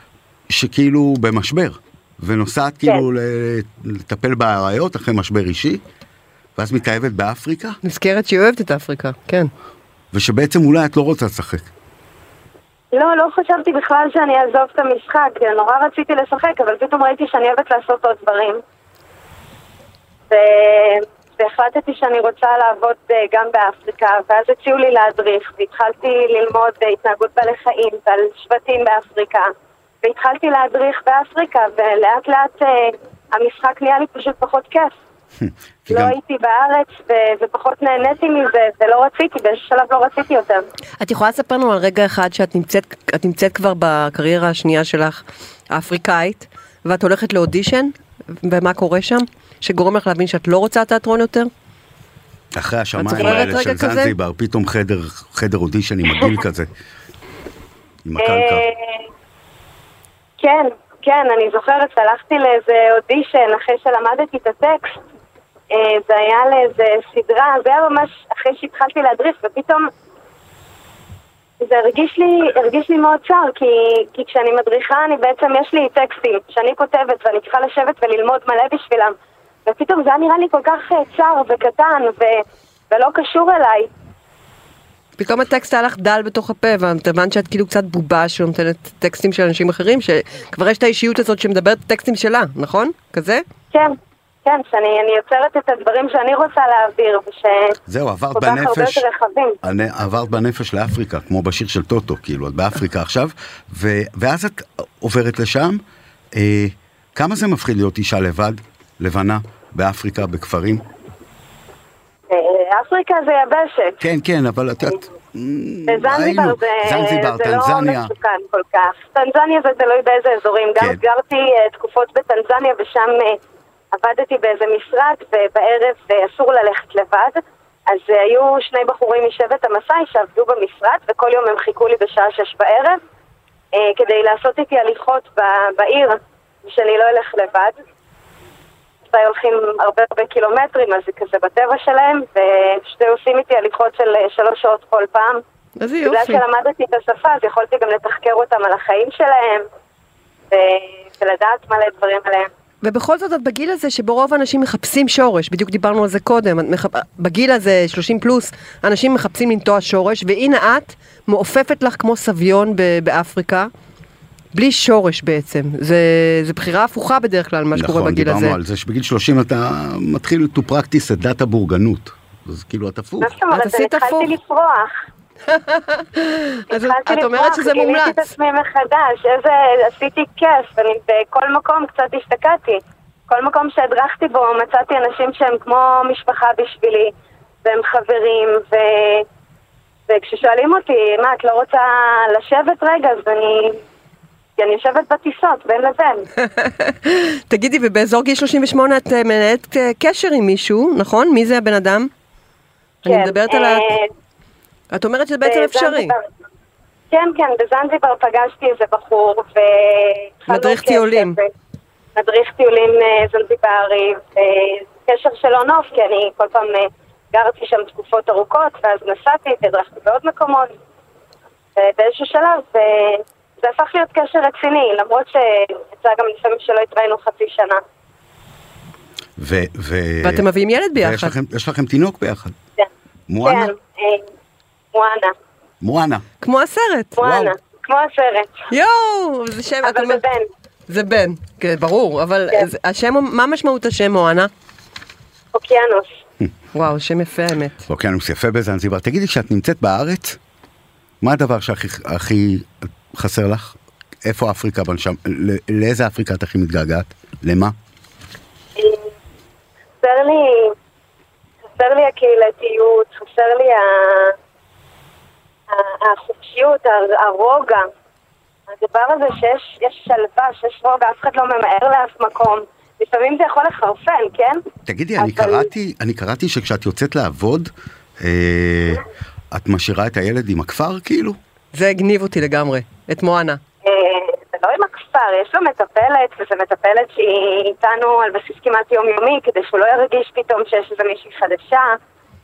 שכאילו במשבר, ונוסעת כאילו כן. ל- לטפל באריות אחרי משבר אישי, ואז מתאהבת באפריקה, נזכרת שהיא אוהבת את אפריקה, כן. ושבעצם אולי את לא רוצה לשחק. לא, לא חשבתי בכלל שאני אעזוב את המשחק, נורא רציתי לשחק, אבל פתאום ראיתי שאני אוהבת לעשות עוד דברים. ו- והחלטתי שאני רוצה לעבוד אה, גם באפריקה, ואז הציעו לי להדריך, והתחלתי ללמוד אה, התנהגות בעלי חיים ועל שבטים באפריקה, והתחלתי להדריך באפריקה, ולאט לאט אה, המשחק נהיה לי פשוט פחות כיף. כי לא גם- הייתי בארץ ו- ופחות נהניתי מזה, ולא רציתי, באיזשהו שלב לא רציתי יותר. את יכולה לספר לנו על רגע אחד שאת נמצאת, את נמצאת כבר בקריירה השנייה שלך, האפריקאית, ואת הולכת לאודישן, ומה קורה שם? שגורם לך להבין שאת לא רוצה תיאטרון יותר? אחרי את השמיים זוכרת האלה של רגע כזה? זנזיבר, פתאום חדר, חדר אודישן עם הגיל כזה. עם הקרקע. אה, כן, כן, אני זוכרת שהלכתי לאיזה אודישן אחרי שלמדתי את הטקסט. אה, זה היה לאיזה סדרה, זה היה ממש אחרי שהתחלתי להדריך, ופתאום זה הרגיש לי, הרגיש לי מאוד צר, כי, כי כשאני מדריכה, אני בעצם, יש לי טקסטים שאני כותבת, ואני צריכה לשבת וללמוד מלא בשבילם. ופתאום זה היה נראה לי כל כך אה, צר וקטן, ו, ולא קשור אליי. פתאום הטקסט היה לך דל בתוך הפה, ואת הבנת שאת כאילו קצת בובה שנותנת טקסטים של אנשים אחרים, שכבר יש את האישיות הזאת שמדברת את הטקסטים שלה, נכון? כזה? כן, כן, שאני אני יוצרת את הדברים שאני רוצה להעביר, וש... זהו, עברת כל כך הרבה בנפש, יותר רחבים. אני- עברת בנפש לאפריקה, כמו בשיר של טוטו, כאילו, את באפריקה עכשיו, ו, ואז את עוברת לשם. אה, כמה זה מפחיד להיות אישה לבד, לבנה, באפריקה, בכפרים? אה, אפריקה זה יבשת. כן, כן, אבל את יודעת... בזנזיבר היינו, אה, זה, זנזיבר, זה טנזניה. לא מסוכן כל כך. טנזניה זה תלוי באיזה לא אזורים. גם כן. גרתי אה, תקופות בטנזניה ושם אה, עבדתי באיזה משרד, ובערב אה, אסור ללכת לבד. אז אה, היו שני בחורים משבט המסאי שעבדו במשרד, וכל יום הם חיכו לי בשעה שש בערב, אה, כדי לעשות איתי הליכות ב- בעיר, שאני לא אלך לבד. והיו הולכים הרבה הרבה קילומטרים, אז זה כזה בטבע שלהם, ופשוט היו עושים איתי הליכות של אה, שלוש שעות כל פעם. איזה בגלל יופי. שלמדתי את השפה, אז יכולתי גם לתחקר אותם על החיים שלהם, ו- ולדעת מלא דברים עליהם. ובכל זאת את בגיל הזה שבו רוב האנשים מחפשים שורש, בדיוק דיברנו על זה קודם, את מחפ... בגיל הזה 30 פלוס, אנשים מחפשים לנטוע שורש, והנה את מעופפת לך כמו סביון ב- באפריקה, בלי שורש בעצם. זה, זה בחירה הפוכה בדרך כלל מה שקורה נכון, בגיל הזה. דיברנו על זה שבגיל 30 אתה מתחיל to practice את דת הבורגנות. אז כאילו את הפוך. מה זאת אומרת? את עשית הפוך. התחלתי לפרוח. אז התחלתי את אומרת לפרוח, שזה גיליתי את מומלץ. עצמי מחדש, איזה... עשיתי כיף, אני בכל מקום קצת השתקעתי. כל מקום שהדרכתי בו מצאתי אנשים שהם כמו משפחה בשבילי, והם חברים, ו... וכששואלים אותי, מה, את לא רוצה לשבת רגע? אז אני... כי אני יושבת בטיסות, בין לבין. תגידי, ובאזור גיל 38 את אה, מנהלת אה, קשר עם מישהו, נכון? מי זה הבן אדם? אני כן, מדברת על ה... אה, את אומרת שזה בעצם אפשרי. בזנזיבר. כן, כן, בזנזיבר פגשתי איזה בחור, ו... מדריך חלוק טיולים. כסף, ו- מדריך טיולים אה, זנזיברי, אה, וקשר של אונוף, כי אני כל פעם אה, גרתי שם תקופות ארוכות, ואז נסעתי, והדרכתי בעוד מקומות, ובאיזשהו שלב אה, זה הפך להיות קשר רציני, למרות שיצא גם לפעמים שלא התראינו חצי שנה. ו- ו- ואתם מביאים ילד ויש ביחד. לכם, אה, יש לכם תינוק ביחד. כן. מואנה? כן, אה, מואנה, מואנה. כמו הסרט. מואנה, וואו. כמו הסרט, יואו, זה שם, את אבל זה אומרת, בן. זה בן, כן, ברור, אבל כן. זה- השם, מה משמעות השם מואנה? אוקיינוס. וואו, שם יפה האמת. אוקיינוס אוקיי, יפה בזנזיבר. תגידי, כשאת נמצאת בארץ, מה הדבר שהכי הכי חסר לך? איפה אפריקה בנשם? ל- לאיזה אפריקה את הכי מתגעגעת? למה? חסר לי, חסר לי הקהילתיות, חסר לי ה- ה- החופשיות, ה- הרוגע. הדבר הזה שיש יש שלווה, שיש רוגע, אף אחד לא ממהר לאף מקום. לפעמים זה יכול לחרפן, כן? תגידי, אני אבל- קראתי, אני קראתי שכשאת יוצאת לעבוד, אה, את משאירה את הילד עם הכפר כאילו? זה הגניב אותי לגמרי, את מואנה. אה, זה לא עם הכפר, יש לו מטפלת, וזו מטפלת שהיא איתנו על בסיס כמעט יומיומי, כדי שהוא לא ירגיש פתאום שיש איזה מישהי חדשה,